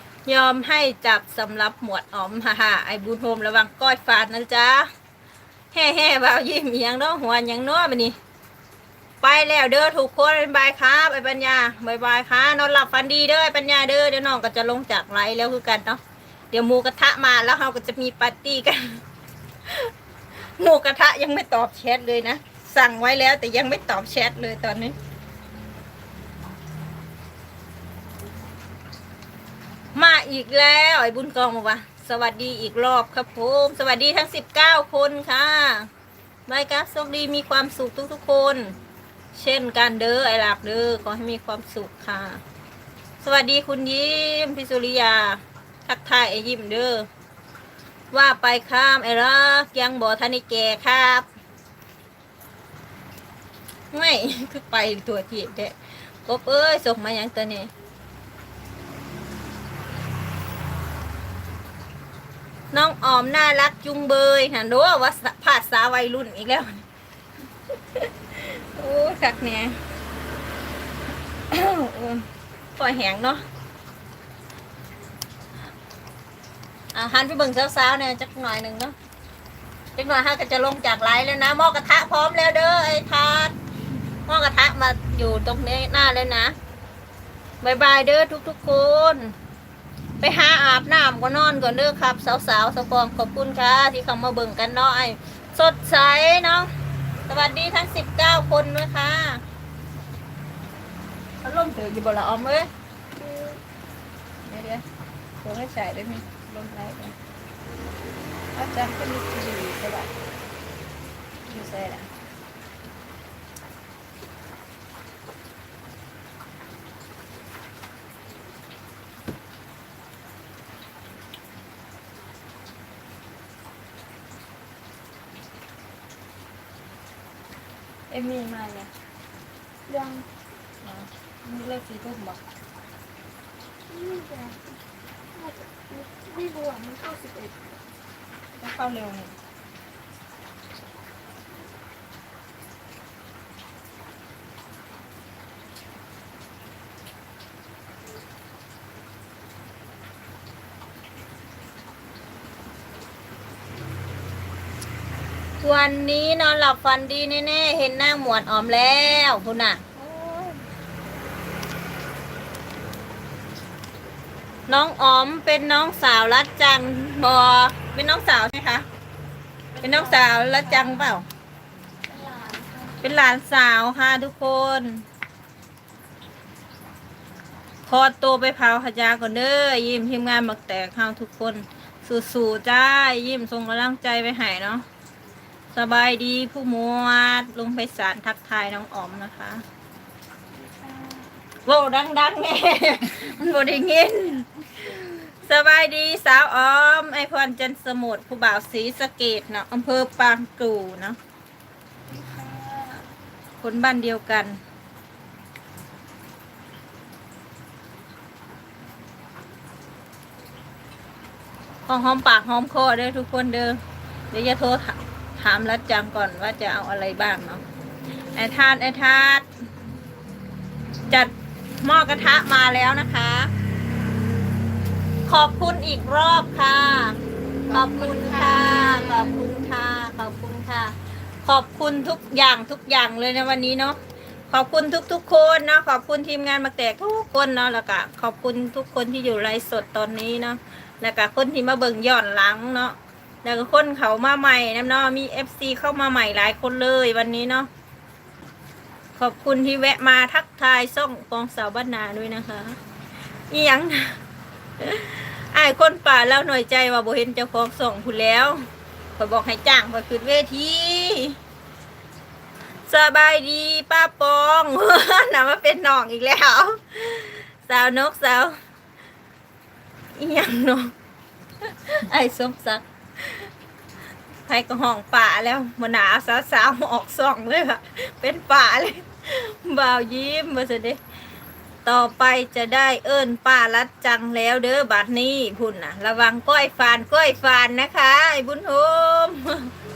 ยอมให้จับสำหรับหมวดอ๋อมฮ่าฮ่าไอบุญโฮมระวังก้อยฟาดนะจ๊ะแฮ่แฮ่บ่าวยิ้มยังนาะหัวยังนาะบันนี้ ไปแล้วเด้อถูกคนบายครับไอปัญญาบายบายค่ะนอนหลับฝันดีเด้อไอปัญญาเด้อเดี๋ยวน้องก็จะลงจากไลฟ์แล้วคือกันเนาะเดี๋ยวหมูกระทะมาแล้วเราก็จะมีปาร์ตี้กันหมูกระทะยังไม่ตอบแชทเลยนะ สั่งไว้แล้วแต่ยังไม่ตอบแชทเลยตอนนี้ มา อีกแล้วไอ้บุญกองบอกว่า สวัสดีอีกรอบครับผมสวัสดีทั้งสิบเก้าคนค่ะบายครับโชคดีมีความสุขทุกๆคน เช่นกันเด้อไอ้หลักเด้อขอให้มีความสุขค่ะ สวัสดีคุณยิ้มพิสุริยา ทักทายไอ้ยิ้มเด้อว่าไปข้ามไอ้รักยังบ่ทันได้แก่ครับไม่คือไปตัวจีบเด้กบเอ้ยส่งมาอย่างตัวนี้ น้องออมน่ารักจุงเบยหันรู้ว่าภาษาวัยรุ่นอีกแล้ว โอ้สักเนี่ยปล่อยแหงเนาะอะหันไปเบิ่งสาวๆเนี่ยจักหน่อยหนึ่งเนาะจักหน่อยฮะก็จะลงจากไลฟ์แล้วนะหม้อกระทะพร้อมแล้วเด้อไอ้ทาดหม้อกระทะมาอยู่ตรงนี้หน้าแล้วนะบายบายเด้อทุกๆคน ไปหาอาบน้ำก็นอนก่อนเด้อครับ สาวๆสปองขอบคุณค่ะ ที่เข้ามาเบิ่งกันเนาะไอ้สดใสเนาะสวัสดีทั้งสิบเก้าคนด้วยค่ะเขาล่มถือกี่บ่ละออมเว้ยเดี๋ยวเดี๋ยวตัวให้ใส่ได้ไหมลมไหลกันอาจารย์ก็มีทีวีก็ได้ดูใส่ละ เอ็มมี่มาเนี่ยยังอ๋อมีเลิกสี่ทุ่มบอกไม่แก่น่าจะไม่รู้อะมันเข้าสิบเอ็ดต้องเข้าเร็วนี่ วันนี้นอนหลับฝันดีแน่ๆ เห็นหน้าหมวดออมแล้วคุณน่ะ น้องออมเป็นน้องสาวรัดจังบอเป็นน้องสาวใช่ไหมคะ เป็นน้องสาวรัดจังเปล่า เป็นหลานสาวค่ะทุกคน ขอตัวไปเผาขยาก่อนเด้อยิ้มทีมงานบักแตกเฮาทุกคน สู้ๆจ้ายิ้มส่งกำลังใจไปให้เนาะ สบายดีผู้หมวดลุงไปสารทักทายน้องออมนะคะโว้ดังๆแน่มันบ่ได้ยินสบายดีสาวออม ไอพรจันสมุทรผู้บ่าวศรีสะเกดเนาะอำเภอปางกู่เนาะคนบ้านเดียวกันหอมหอมปากหอมคอเด้อทุกคนเด้อเดี๋ยวจะโทร ถามรัดจังก่อนว่าจะเอาอะไรบ้างเนาะไอทาดไอทาดจัดหม้อกระทะมาแล้วนะคะ ขอบคุณอีกรอบค่ะ ขอบคุณค่ะ ขอบคุณค่ะ ขอบคุณค่ะ ขอบคุณทุกอย่างทุกอย่างเลยในวันนี้เนาะขอบคุณทุกๆคนเนาะขอบคุณทีมงานมาแตกทุกคนเนาะแล้วก็ขอบคุณทุกคนที่อยู่ไลฟ์สดตอนนี้เนาะแล้วก็คนที่มาเบิ่งย้อนหลังเนาะ แล้วก็คนเขามาใหม่นะเนาะมีเอฟซีเข้ามาใหม่หลายคนเลยวันนี้เนาะขอบคุณที่แวะมาทักทายส่งปองสาวบ้านนาด้วยนะคะอีหยังไอ้คนป่าแล้วหน่อยใจว่าโบเห็นเจ้าของส่งพูดแล้วขอบอกให้จ้างไปขึ้นเวทีสบายดีป้าปองน่ะมาเป็นน้องอีกแล้ว สาวนกสาวอีหยังเนาะไอ้สมศักดิ์ รก็ห้องป่าแล้วมาหนาสาวสาวๆออกส่องเลยค่ะเป็นป่าเลยบ่าวยิ้มมาสิเด้ต่อไปจะได้เอิ้นป้ารัดจังแล้วเด้อบัดนี้พุ่นนะระวังก้อยฟานก้อยฟานนะคะไอ้บุญโฮม